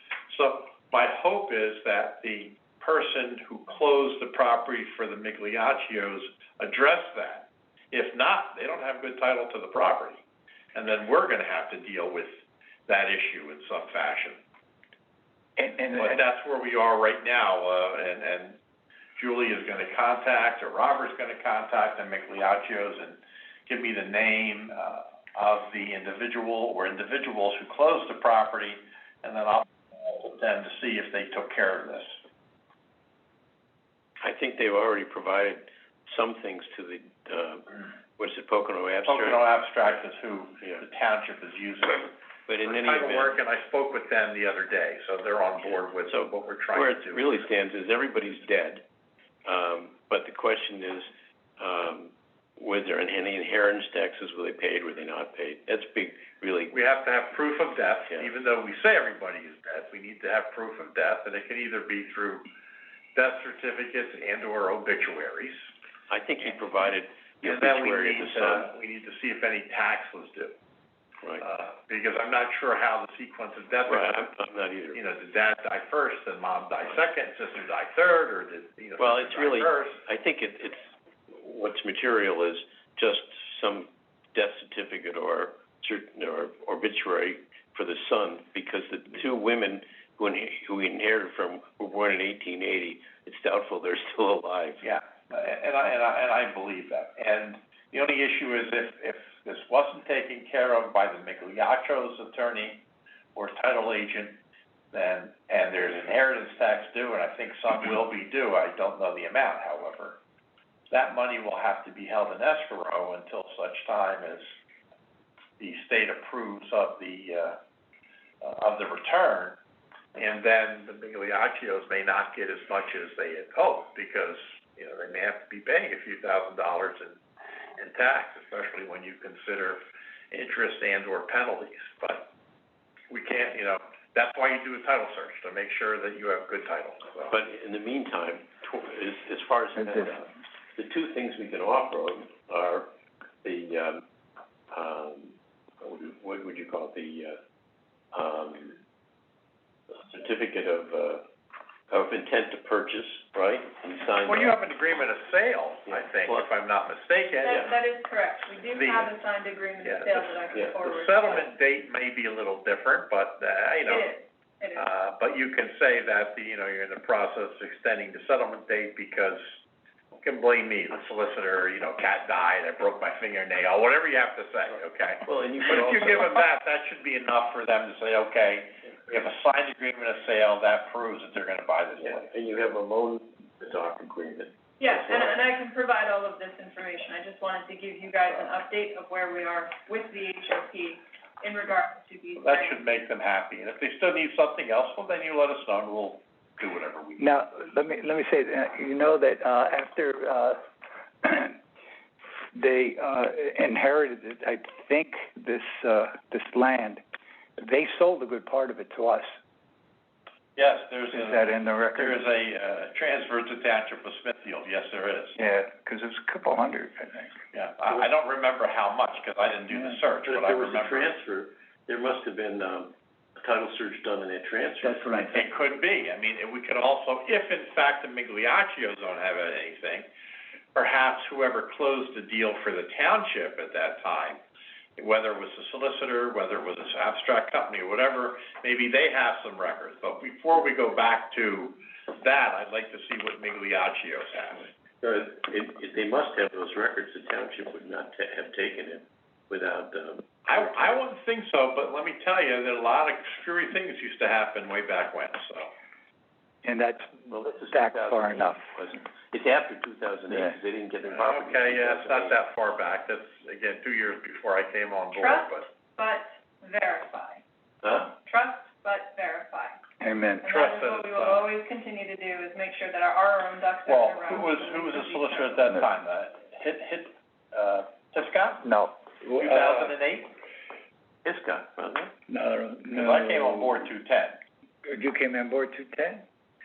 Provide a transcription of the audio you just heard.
So my hope is that the person who closed the property for the Migliaccios addressed that. If not, they don't have good title to the property. And then we're gonna have to deal with that issue in some fashion. And, and, But that's where we are right now, uh, and, and Julie is gonna contact, or Robert's gonna contact the Migliaccios and give me the name, uh, of the individual or individuals who closed the property, and then I'll call them to see if they took care of this. I think they've already provided some things to the, uh, what is it, Pocono Abstract? Pocono Abstract is who Yeah. the township is using. But in any For title event, work, and I spoke with them the other day, so they're on board with So, what we're where trying it to do. really stands is everybody's dead. Um, but the question is, um, was there any inheritance taxes, were they paid, were they not paid? That's big, really, We have to have proof of death, Yeah. even though we say everybody is dead, we need to have proof of death, and it can either be through death certificates and or obituaries. I think he provided the And then we obituary of need the to, son, we need to see if any tax was due, right? uh, because I'm not sure how the sequence of death. Right, I'm, I'm not either. You know, did dad die first, then mom die second, sister die third, or did, you know, Well, sister it's die really- first? I think it, it's, what's material is just some death certificate or cer- or obituary for the son, because the two women who inhe- who he inherited from were born in eighteen eighty, it's doubtful they're still alive. Yeah, and I, and I, and I believe that. And the only issue is if, if this wasn't taken care of by the Migliaccio's attorney or title agent, then, and there's inheritance tax due, and I think some will be due, I don't know the amount, however. That money will have to be held in escrow until such time as the state approves of the, uh, of the return. And then the Migliaccios may not get as much as they had hoped, because, you know, they may have to be paying a few thousand dollars in, in tax, especially when you consider interest and or penalties. But we can't, you know, that's why you do a title search, to make sure that you have good title, so. But in the meantime, tw- as, as far as that, uh, the two things we can offer them are the, um, um, what would you, what would you call it, the, uh, um, certificate of, uh, of intent to purchase, right? And sign Well, you that. have an agreement of sale, I think, if I'm not mistaken. Yeah. That, that is correct. We do The- have a signed agreement yeah, of sale that I can The yeah, the forward. settlement date may be a little different, but, uh, you know, It is, it is. Uh, but you can say that, you know, you're in the process of extending the settlement date because, who can blame me, the solicitor, you know, cat died, I broke my fingernail, whatever you have to say, okay? Well, and you But could if you also- give them that, that should be enough for them to say, okay, we have a signed agreement of sale, that proves that they're gonna buy this Yeah, place. and you have a loan doc agreement. Yeah, and, and I can provide all of this information. I just wanted to give you guys an update of where we are with the HOP in regards to these grants. That should make them happy, and if they still need something else, well, then you let us know, and we'll do whatever we can. Now, let me, let me say, uh, you know that, uh, after, uh, they, uh, inherited, it, I think, this, uh, this land, they sold a good part of it to us. Yes, there's Is a, that in the there record? is a, uh, transfer to Township of Smithfield, yes, there is. Yeah, 'cause it was a couple hundred, I think. Yeah, I, I don't remember how much, 'cause I didn't do the search, But if but I there was a remember. transfer, there must have been, um, a title search done in that transfer. That's what I It could be, I mean, we could also, if in fact the Migliaccios don't have anything, perhaps whoever closed the deal for the township at that time, whether it was the solicitor, whether it was this abstract company, or whatever, maybe they have some records. But before we go back to that, I'd like to see what Migliaccios have. Uh, it, it, they must have those records, the township would not ta- have taken it without, um, I, I wouldn't think so, but let me tell you, that a lot of screwy things used to happen way back when, so. And that's well, this is back 2008, far enough. wasn't it? It's after two thousand eight, Yeah. because they didn't get their property. Okay, yeah, it's not until that far back, that's, again, two years before I came on board, Trust. but. But verify. 2008. Huh? Trust, but verify. Amen. And Trust that is what we that it's will done. always continue to do, is make sure that our, our own ducks are in a uh, Well, row. who was, so who we was the can be solicitor at careful. that time, uh, Hit, Hit, uh, Hiscott, No. two thousand and eight? Hiscon, wasn't it? Uh, No, no. Cause I came on board two ten. You came on board two ten?